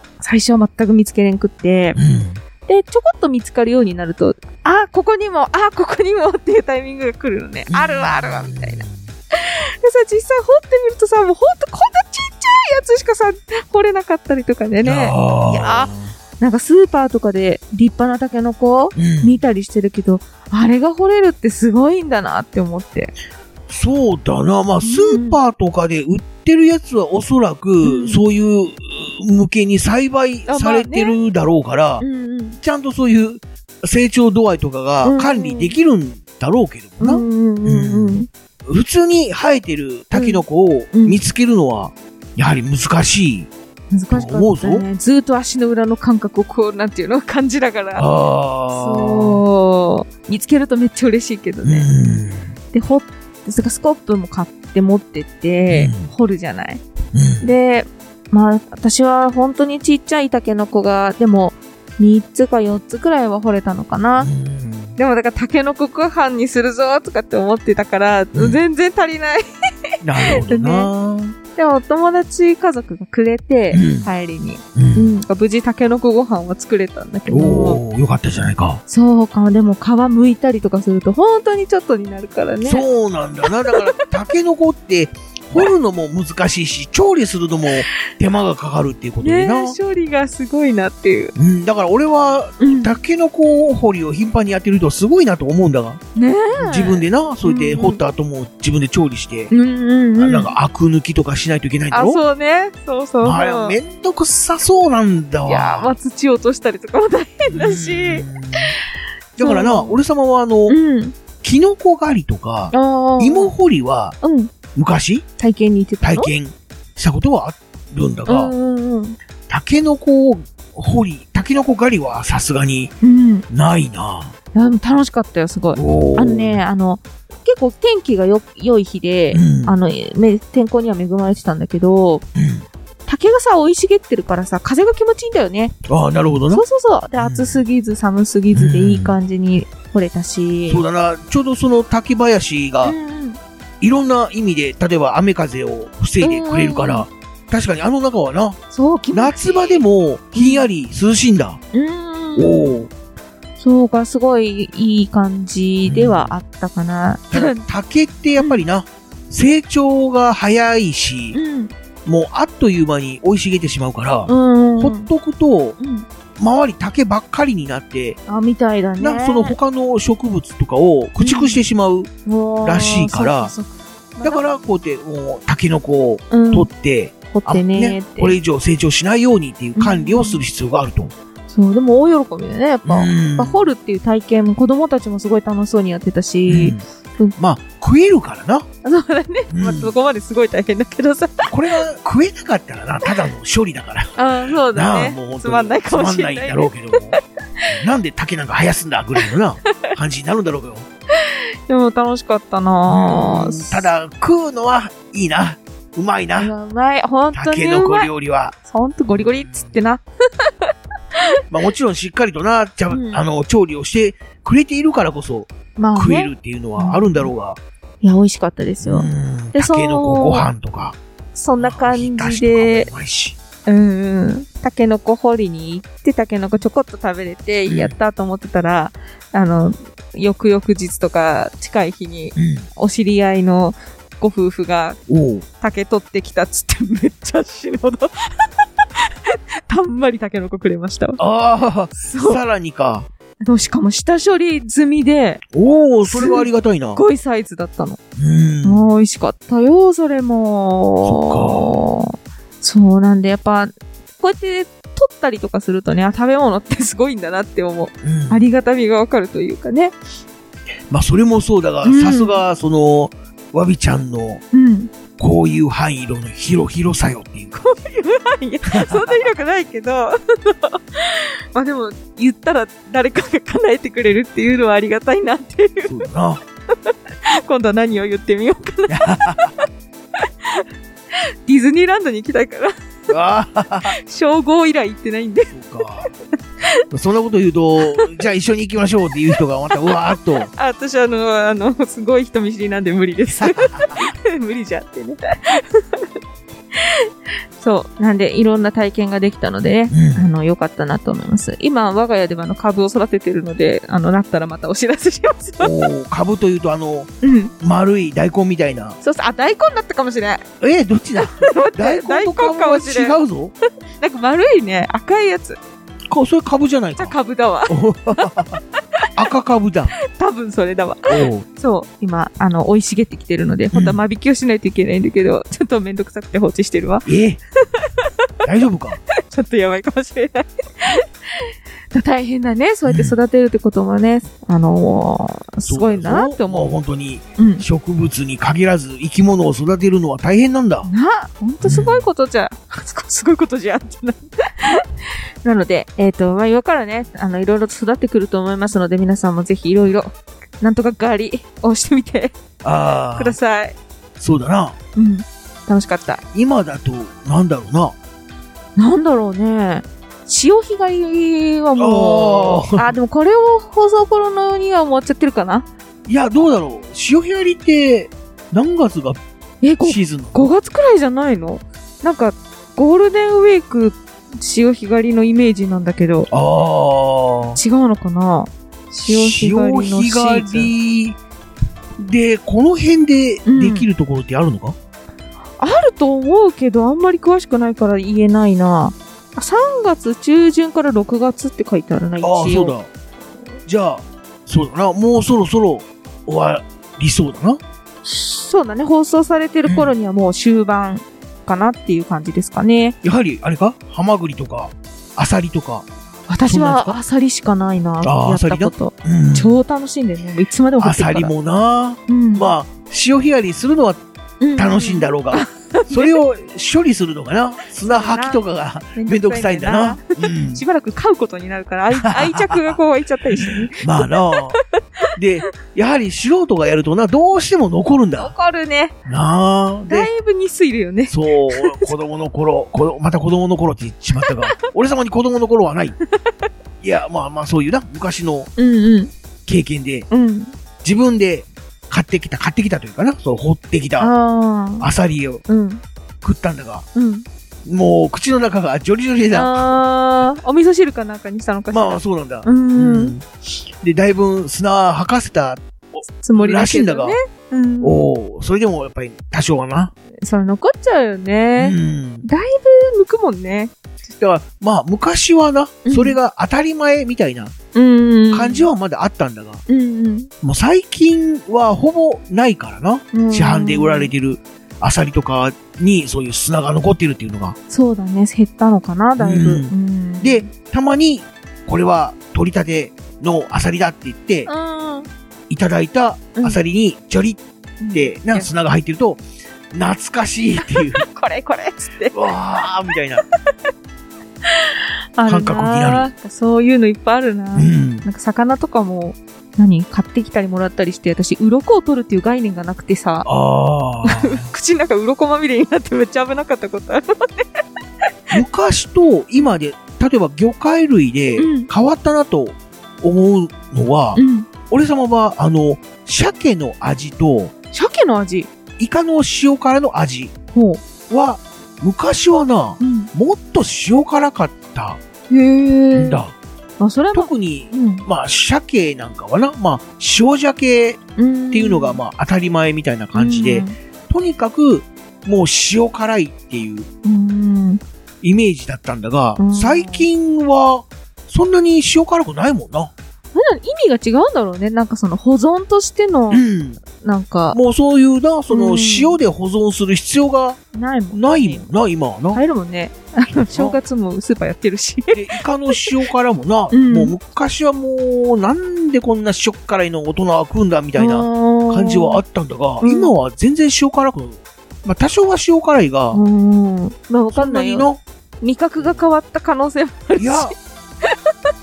最初は全く見つけれんくって、うん。で、ちょこっと見つかるようになると、あ、ここにも、あ、ここにもっていうタイミングが来るのね。あるわ、あるわ、みたいさ、実際掘ってみるとさ、もうほんとこんなちっちゃいやつしかさ、掘れなかったりとかでね。いやなんかスーパーとかで立派なタケノコうん見たりしてるけど、あれが掘れるってすごいんだなって思って。そうだな。まあ、スーパーとかで売ってるやつはおそらく、んそういう、向けに栽培されてるだろうから、うんうん。ちゃんとそういう成長度合いとかが管理できるんだろうけどもな。普通に生えてるタケノコをうん見つけるのは、やはり難しい。難しかった思うぞね。ずーっと足の裏の感覚をこう、なんていうの感じながら。そう。見つけるとめっちゃ嬉しいけどうね。ん。で、掘って、それからスコップも買って持ってってうん、掘るじゃない？うんで、まあ、私は本当にちっちゃいタケノコが、でも、3つか4つくらいは掘れたのかな。うんでも、だからタケノコご飯にするぞとかって思ってたから、ん全然足りない。なるほどな。でも、お友達家族がくれてうん、帰りに。ううんん。無事タケノコご飯は作れたんだけど、おおよかったじゃないか。そうか、でも皮剥いたりとかすると本当にちょっとになるからね。そうなんだな。だから、タケノコって、掘るのも難しいし、調理するのも手間がかかるっていうことでねな。処理がすごいなっていう。うん、だから俺は、うんタケノコ掘りを頻繁にやってる人はすごいなと思うんだが、ねえ自分でな、そうやってうん掘った後も自分で調理して、うんうんうん。なんかアク抜きとかしないといけないんだあ、ろそうね。そうそうそう。あれ、めんどくさそうなんだわ。いやー、まあ、土落としたりとかも大変だし。うんだからな、俺様はあの、うん。キノコ狩りとか、ああ。芋掘りはうん。昔？体験に行ってたの？体験したことはあるんだうが、んうんうん。タケノコ掘り、タケノコ狩りはさすがにうん。いないな。や、でも楽しかったよ、すごい。おーあのね、、あの、結構天気がよ、良い日で、うんあの、め天候には恵まれてたんだけど、うん竹がさ、生い茂ってるからさ、風が気持ちいいんだよね。ああ、なるほどなそ。うそうそう。で、うん暑すぎず寒すぎずでいい感じに掘れたし。そうだな、ちょうどその竹林がいろんな意味で、例えば雨風を防いでくれるから、確かにあの中はな、そう、気持ちいい。夏場でもひんやり涼しいんだ。うん。おお。そうか、すごいいい感じではあったかな。ただ 竹ってやっぱりな、成長が早いし、うん。もうあっという間に生い茂ってしまうから、うん。ほっとくと、うん。周り竹ばっかりになって、あ、みたいだね。な、その他の植物とかを駆逐してしまう。らしいからそうかそうかだから、こうやって、もう、タケノコをうん、取って、掘ってねって。これ以上成長しないようにっていう管理をする必要があると。そう、でも大喜びだね、やっぱ。うん掘るっていう体験も子供たちもすごい楽しそうにやってたし、うんまあ、食えるからな。そうだね。うんまあ、そこまですごい大変だけどさ。これが食えなかったらな、ただの処理だから。ああ、そうだねもう。つまんないかもしれない。つまんないんだろうけども。なんで竹なんか生やすんだぐらいのな、感じになるんだろうけど。でも楽しかったな。ただ、食うのはいいな。うまいいな。やうまい。本当にうまい。料理は。ほんとゴリゴリっつってな。まあもちろんしっかりとな、ちゃうんあの、調理をしてくれているからこそまあね。食えるっていうのはあるんだろうが。いや、美味しかったですよ。うんでタケノコご飯とか。そんな感じおで浸しとかもうまいし。うんうん。タケノコ掘りに行って、タケノコちょこっと食べれて、うんやったと思ってたら、あの、翌々日とか近い日に、お知り合いのご夫婦がうん。おう竹取ってきたっつって めっちゃ死ぬほど。たんまりタケノコくれましたわ。ああ、そう。さらにか。しかも下処理済みで、おお、それはありがたいな。すっごいサイズだったの。うん。美味しかったよ、それも。そうなんで、やっぱ、こうやって取ったりとかするとね、あ食べ物ってすごいんだなって思う。うんありがたみがわかるというかね。まあ、それもそうだがうん、さすが、その、わびちゃんの、うん。こういう範囲の広広さよっていうか。いや、そんな広くないけど、まあでも、言ったら誰かが叶えてくれるっていうのはありがたいなっていう。そうだな。今度は何を言ってみようかな。ディズニーランドに行きたいから、ああ、称号以来行ってないんで。そうか。そんなこと言うと、じゃあ一緒に行きましょうっていう人がまたうわーっと。あ私、あの、あの、すごい人見知りなんで無理です。無理じゃんってね。そう。なんで、いろんな体験ができたのでね、あの、良かったなと思います。今、我が家では、あの、株を育ててるので、あの、なったらまたお知らせします。株というと、あの、うん。丸い大根みたいな。そうそう、あ、大根だったかもしれない。えー、どっちだ？大根と株は違うぞ。なんか丸いね、赤いやつ。かそれ株じゃないじゃあか。株だわ。赤株だ。多分それだわ。そう。今、あの、生い茂ってきてるので、本当は間引きをしないといけないんだけど、ちょっとめんどくさくて放置してるわ。え？大丈夫か？ちょっとやばいかもしれない。大変だね。そうやって育てるってこともね、あのーすごいなって思もうう。本当にうん。植物に限らず生き物を育てるのは大変なんだ。な、ほんとすごいことじゃ、すごいことじゃんってな。なので、えっ、と、まあ、今からね、あの、いろいろと育ってくると思いますので、皆さんもぜひいろいろ、なんとか狩りをしてみてください。そうだな。うん。楽しかった。今だと、なんだろうな。なんだろうね。潮干狩りはもう、あでもこれを放送頃のには終わっちゃってるかな？いや、どうだろう。潮干狩りって、何月がシーズンなの？5月くらいじゃないの？なんか、ゴールデンウィーク、潮干狩りのイメージなんだけど、ああ。違うのかな？潮干狩りのシーズン。狩りで、この辺でできるところってあるのか、あると思うけど、あんまり詳しくないから言えないな。あ3月中旬から6月って書いてあるな、一ああ、応。そうだ。じゃあ、そうだな。もうそろそろ終わりそうだな。そうだね。放送されてる頃にはもう終盤かなっていう感じですかね。やはり、あれか？ハマグリとか、アサリとか。私はアサリしかないな。やったこと。うん超楽しんでね。いつまでも。アサリもな。うん、まあ、潮干狩りするのは楽しいんだろうが、それを処理するのがな、砂吐きとかがめんどくさいんだな。うんしばらく飼うことになるから、愛 愛着がこう湧いちゃったりしてね。まあな。で、やはり素人がやるとな、どうしても残るんだ。残るね。なあ。だで、いぶ日数いるよね。そう、子供の頃、また子供の頃って言ってしまったが、俺様に子供の頃はない。いや、まあまあそういうな、昔のうんうん。経験で、うん。自分で買ってきた、買ってきたというかな、そう、掘ってきた。アサリをうん。食ったんだが、うん。もう口の中がジョリジョリだ。ああ。お味噌汁かなんかにしたのかしら。まあそうなんだ。うん。うんで、だいぶ砂吐かせた、つもりだらしいんだがね。うん。おおそれでもやっぱり多少はな。それ残っちゃうようね。ん。だいぶ剥くもんね。だから、まあ昔はなう、んそれが当たり前みたいなうん。感じはまだあったんだが、うんうん。もう最近はほぼないからな。うん市販で売られてるアサリとかにそういう砂が残ってるっていうのが。そうだね。減ったのかな、だいぶ。うんうんで、たまに、これは取り立てのアサリだって言って、うん。いただいたアサリにジョリってな砂が入ってると、懐かしいっていう、これこれっつって。わーみたいな。あるな感覚になそういうのいっぱいあるな。うん。なんか魚とかも、何買ってきたりもらったりして、私、鱗を取るっていう概念がなくてさ。口の中鱗まみれになってめっちゃ危なかったことある。昔と今で、例えば魚介類でうん変わったなと思うのは、うん。俺様は、あの、鮭の味と、鮭の味？イカの塩辛の味ほは、昔はなう。、うん。もっと塩辛かったへえ。んだ。あ、それ特に、うん。まあ、鮭なんかはな、まあ、塩鮭っうん。ていうのが、まあ、当たり前みたいな感じで、とにかく、もう塩辛いっていう。イメージだったんだがうん、最近は、そんなに塩辛くないもんな。意味が違うんだろうね。なんかその保存としてのう、ん。なんか、もうそういうな、そのうん塩で保存する必要がないもん。ないな、今はな。入るもんね。あの、正月もスーパーやってるし。で、イカの塩辛もな、うんもう昔はもう、なんでこんな塩辛いの大人は食うんだみたいなな感じはあったんだが、うん今は全然塩辛く、まあ多少は塩辛いが、うん。まあわかそんないよ。の、味覚が変わった可能性もあるし。いや、